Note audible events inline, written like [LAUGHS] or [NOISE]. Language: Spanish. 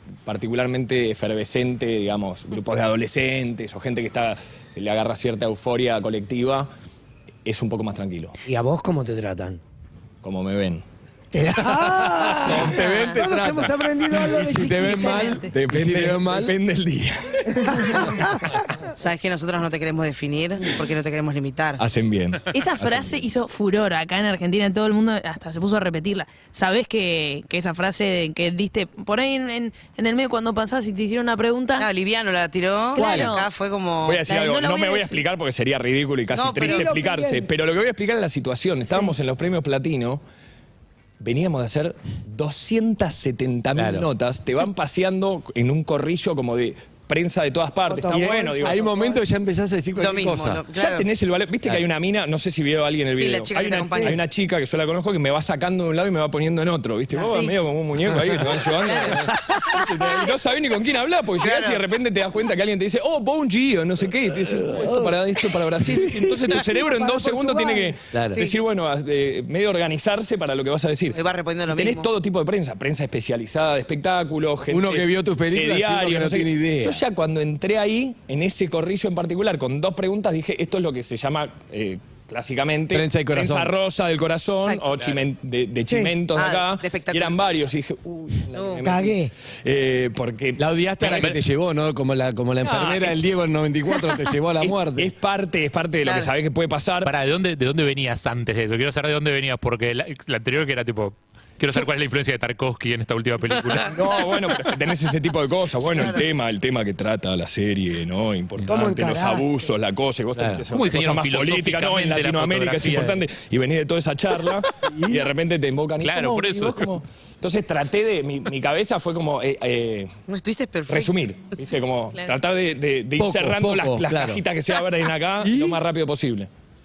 particularmente efervescente, digamos, grupos de adolescentes o gente que está que le agarra cierta euforia colectiva, es un poco más tranquilo, ¿Y a vos cómo te tratan? como me ven. Te- [LAUGHS] ¡Ah! Te ven, te Todos tratan. hemos aprendido [LAUGHS] algo de Y si te ven chiquito. mal, y si te ven mal, depende el día. Sabes que nosotros no te queremos definir porque no te queremos limitar. Hacen bien. Esa frase hizo furor acá en Argentina, todo el mundo hasta se puso a repetirla. Sabés que, que esa frase de que diste por ahí en, en- en el medio cuando pasabas y te hicieron una pregunta. Claro, Ah, Liviano la tiró. ¿Cuál? Acá fue como. Voy a decir Dale, algo, no no, lo voy me a voy decir. a explicar porque sería ridículo y casi No, pero- triste Dilo, explicarse, piense. pero lo que voy a explicar es la situación. Estábamos en los premios Platino, veníamos de hacer 270 mil Claro. notas, te van paseando en un corrillo como de prensa de todas partes. Está Y hay- bueno, digo. hay momentos que ya empezás a decir Lo cualquier mismo. cosa. lo- Ya claro. tenés el valor. Viste que hay una mina, no sé si vio alguien el Sí, la video. chica hay, que te una, acompaña. hay una chica que yo la conozco que me va sacando de un lado y me va poniendo en otro. Ah, Viste, vos vas medio como un muñeco ahí que [LAUGHS] te van llevando. Y no sabés ni con quién hablar, porque llegás y de repente te das cuenta que alguien te dice, oh, bon Gio, no sé qué. Y te dices, "Oh, esto para, esto para Brasil. Entonces tu cerebro en Para dos segundos Portugal. tiene que Claro. decir, bueno, a- eh, medio organizarse para lo que vas a decir. Y vas respondiendo lo Tenés mismo. todo tipo de prensa, prensa especializada de espectáculos, gente. Uno que vio tus películas de y uno que diario, no sé tiene qué. idea. Yo ya cuando entré ahí, en ese corrillo en particular, con dos preguntas, dije, esto es lo que se llama eh, clásicamente Prensa del corazón. prensa rosa del corazón Exacto. o chimen- de, de chimentos Ah, de acá. de espectáculo. y eran varios. Y dije, uy, la que me metí. Cagué. Eh, porque La odiaste a la que Pero- te llevó, ¿no? Como la, como la No, enfermera es- del Diego en 94 te llevó a la es- muerte. Es, parte, es parte de lo Claro. que sabés que puede pasar. Pará, ¿de dónde, ¿de dónde venías antes de eso? Quiero saber de dónde venías, porque la, la anterior que era tipo. Quiero saber cuál es la influencia de Tarkovsky en esta última [LAUGHS] [LAUGHS] película. No, bueno, pero es que tenés ese tipo de cosas. Bueno, el tema, el tema que trata la serie, ¿no? ¿Cómo Importante, los encaraste? abusos, la cosa, y vos te metes en ¿Cómo una cosa diseñaron más política, ¿no? En filosóficamente la Latinoamérica es fotografía? importante. Y venís de toda esa charla y de repente te invocan. ¿y Claro, cómo? por Y eso. vos como- Entonces traté de, mi, mi cabeza fue como eh, eh, No estuviste perfecto. resumir, ¿viste? Como claro. tratar de, de- de ir Poco, cerrando las, poco, las claro. cajitas que se abren acá ¿Y? lo más rápido posible.